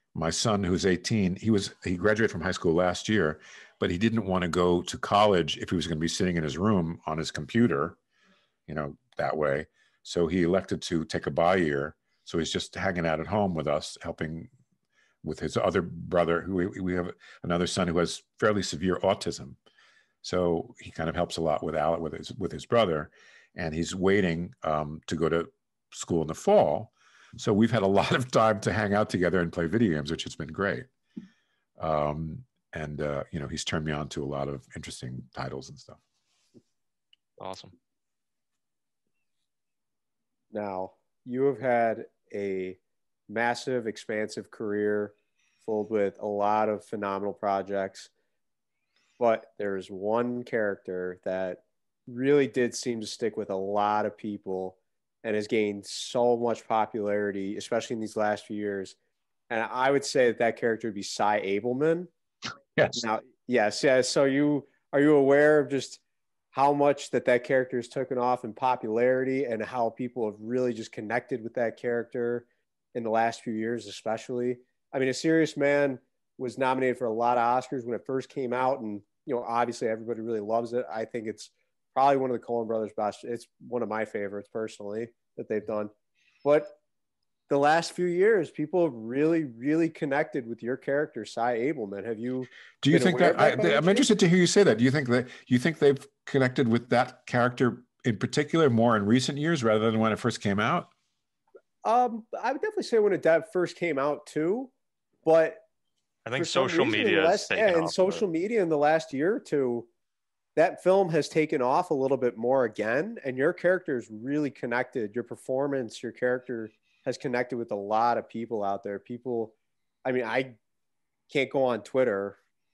my son who's 18 he was he graduated from high school last year but he didn't want to go to college if he was going to be sitting in his room on his computer you know that way so he elected to take a bi year so he's just hanging out at home with us helping with his other brother who we, we have another son who has fairly severe autism so he kind of helps a lot with Alec with his with his brother and he's waiting um, to go to school in the fall so we've had a lot of time to hang out together and play video games, which has been great. Um, and uh, you know, he's turned me on to a lot of interesting titles and stuff. Awesome. Now you have had a massive, expansive career filled with a lot of phenomenal projects. But there's one character that really did seem to stick with a lot of people and has gained so much popularity, especially in these last few years. And I would say that that character would be Sy Ableman. Yes. Now, yes, yes. So you are you aware of just how much that that character has taken off in popularity and how people have really just connected with that character in the last few years, especially. I mean, A Serious Man was nominated for a lot of Oscars when it first came out, and you know, obviously everybody really loves it. I think it's probably one of the Coen brothers' best. It's one of my favorites personally that they've done. But the last few years, people have really, really connected with your character, Sy Ableman. Have you? Do you think that? that I, am interested to hear you say that. Do you think that you think they've connected with that character in particular more in recent years rather than when it first came out? Um, I would definitely say when it first came out too, but I think social media, last, yeah, and social media in the last year or two that film has taken off a little bit more again and your character is really connected. Your performance your character has connected with a lot of people out there. People i mean i can't go on twitter